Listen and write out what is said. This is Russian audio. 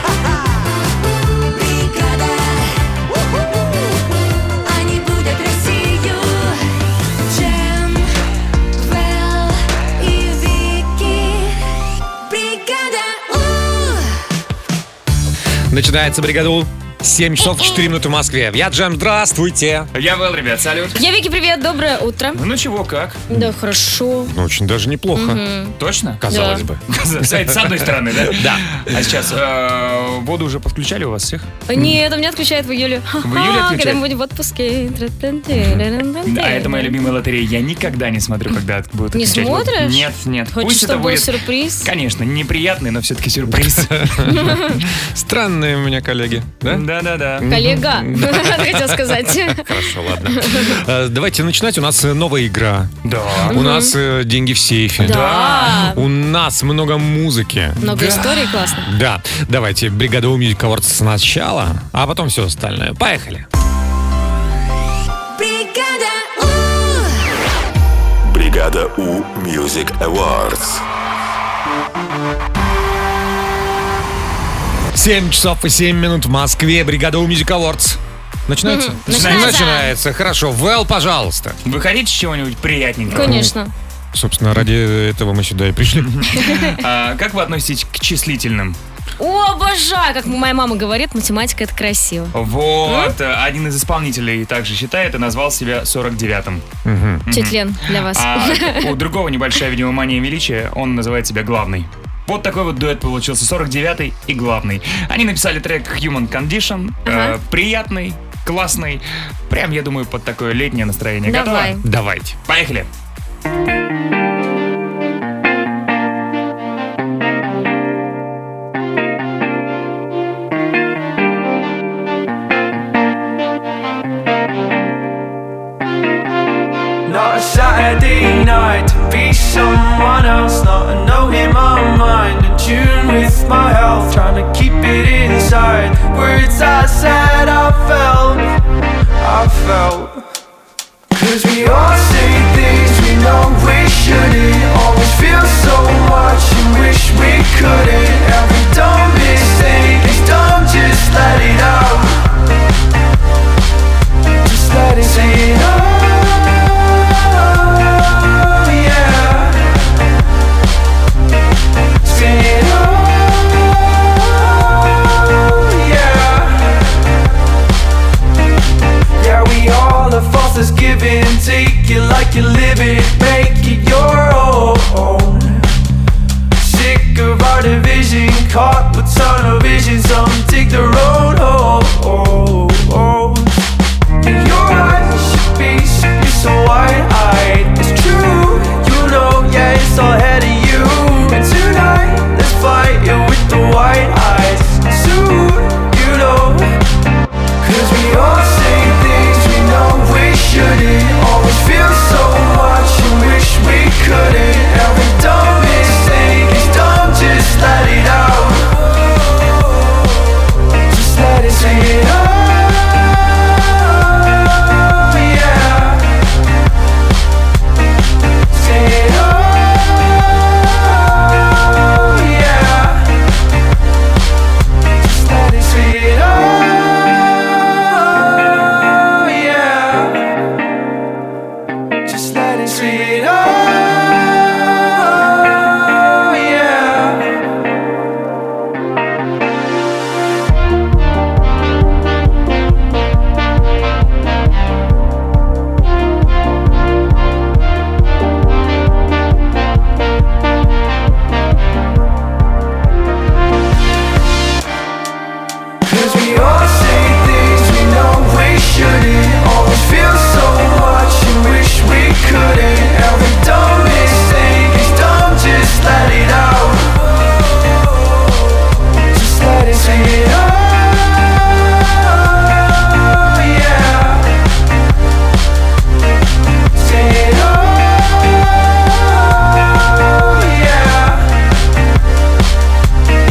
бригада, они будут Россию, Джем, Вэл и Вики. Бригада, у, Начинается бригада У. 7 часов 4 минуты в Москве. Я Джем, здравствуйте. Я Вэл, ребят, салют. Я Вики, привет, доброе утро. Ну чего, как? Да, хорошо. Ну, очень даже неплохо, Точно? казалось бы. С с одной стороны, да? Да. А сейчас э, воду уже подключали у вас всех? Нет, у меня отключает в июле. июле отключает? Когда мы будем в отпуске. А это моя любимая лотерея. Я никогда не смотрю, когда будут Не отключать воду. смотришь? Нет, нет. Хочешь, Пусть это чтобы был будет... сюрприз? Конечно, неприятный, но все-таки сюрприз. Странные у меня коллеги, да? Да-да-да. Коллега, хотел сказать. Хорошо, ладно. Э, Давайте начинать. У нас э, новая игра. Да. У нас э, деньги в сейфе. Да. У нас много музыки. Много историй, классно. Да, давайте бригаду Music Awards сначала, а потом все остальное. Поехали. бригада, у. Бригада У Music Awards. 7 часов и 7 минут в Москве. Бригада У Music Awards. Начинается? начинается. Начинается. Хорошо. Вэл, пожалуйста. Вы хотите чего-нибудь приятненького? Конечно. Собственно, ради этого мы сюда и пришли. А, как вы относитесь к числительным? О, обожаю, как моя мама говорит, математика это красиво. Вот, э, один из исполнителей также считает и назвал себя 49-м. Четлен для вас. А у другого небольшая, видимо, мания величия, он называет себя главный. Вот такой вот дуэт получился, 49-й и главный. Они написали трек Human Condition, э, Ага. приятный, классный, прям, я думаю, под такое летнее настроение. Давай. Готово? Давайте. Поехали. Not a Saturday night to be someone else, not a note in my mind, in tune with my health, trying to keep it inside. Words I said, I felt, I felt. Cause we all say things we know we shouldn't, always feel so much and wish we couldn't. Every dumb mistake is dumb, just let it out. Just let it say it out, yeah. Say it out, yeah. Yeah, we all are false. Let's give and take it like you live it, make it your own. Sick of our division, caught with tunnel vision. Some take the road home. And your eyes should be, should be so wide-eyed It's true, you know, yeah, it's all ahead of you And tonight, let's fight it with the white eyes Soon, you know Cause we all say things we know we shouldn't Always feel so much and wish we couldn't Every dumb mistake is dumb, just let it out Just let it Oh, sing it out, yeah Sing it out, yeah Just let it sing it out, Oh, yeah Just let it Oh, sing it out, yeah Cause we all say things we know we shouldn't Always feel so much and wish we couldn't Every dumb mistake is dumb, just let it out Just let it sing it out, yeah Sing it out, yeah